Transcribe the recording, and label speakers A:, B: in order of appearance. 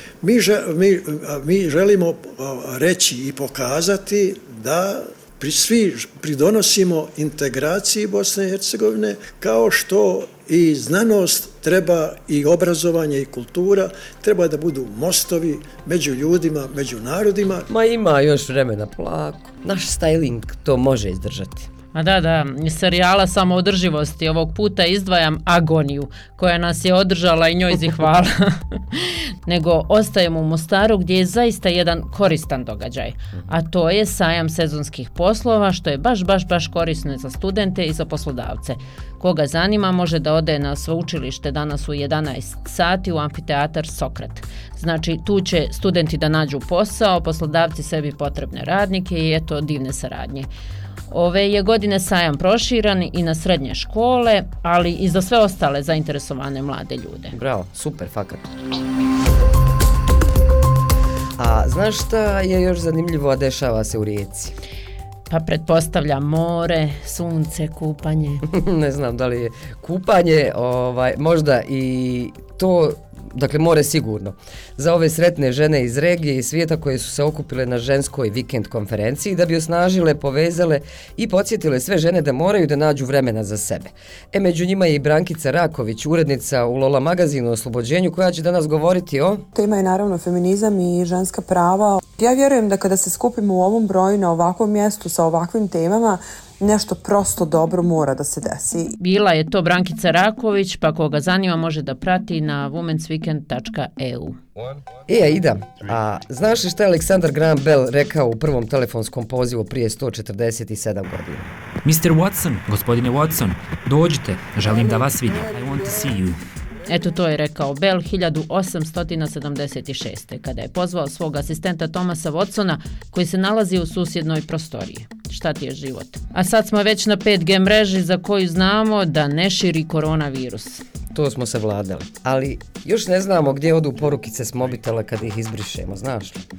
A: Mi, že, mi, mi želimo reći i pokazati da pri svi pridonosimo integraciji Bosne i Hercegovine kao što i znanost treba i obrazovanje i kultura treba da budu mostovi među ljudima, među narodima.
B: Ma ima još vremena, polako. Naš styling to može izdržati.
C: A da, da, iz serijala samoodrživosti ovog puta izdvajam agoniju koja nas je održala i njoj zihvala. Nego ostajemo u Mostaru gdje je zaista jedan koristan događaj. A to je sajam sezonskih poslova što je baš, baš, baš korisno za studente i za poslodavce. Koga zanima može da ode na sveučilište danas u 11 sati u amfiteatar Sokrat. Znači tu će studenti da nađu posao, poslodavci sebi potrebne radnike i eto divne saradnje. Ove je godine sajam proširan i na srednje škole, ali i za sve ostale zainteresovane mlade ljude.
B: Bravo, super, fakat. A znaš šta je još zanimljivo, a dešava se u rijeci?
C: Pa pretpostavlja more, sunce, kupanje.
B: ne znam da li je kupanje, ovaj, možda i to dakle more sigurno, za ove sretne žene iz regije i svijeta koje su se okupile na ženskoj vikend konferenciji da bi osnažile, povezale i podsjetile sve žene da moraju da nađu vremena za sebe. E, među njima je i Brankica Raković, urednica u Lola magazinu o oslobođenju koja će danas govoriti o...
D: Tema je naravno feminizam i ženska prava. Ja vjerujem da kada se skupimo u ovom broju na ovakvom mjestu sa ovakvim temama, nešto prosto dobro mora da se desi.
C: Bila je to Brankica Raković, pa koga zanima može da prati na womensweekend.eu.
B: E, Aida, a znaš li što je Aleksandar Graham Bell rekao u prvom telefonskom pozivu prije 147 godina?
E: Mr. Watson, gospodine Watson, dođite, želim da vas vidim. I want to see you.
C: Eto to je rekao Bell 1876. kada je pozvao svog asistenta Tomasa Watsona koji se nalazi u susjednoj prostoriji. Šta ti je život? A sad smo već na 5G mreži za koju znamo da ne širi koronavirus.
B: To smo se vladali. Ali još ne znamo gdje odu porukice s mobitela kad ih izbrišemo, znaš li?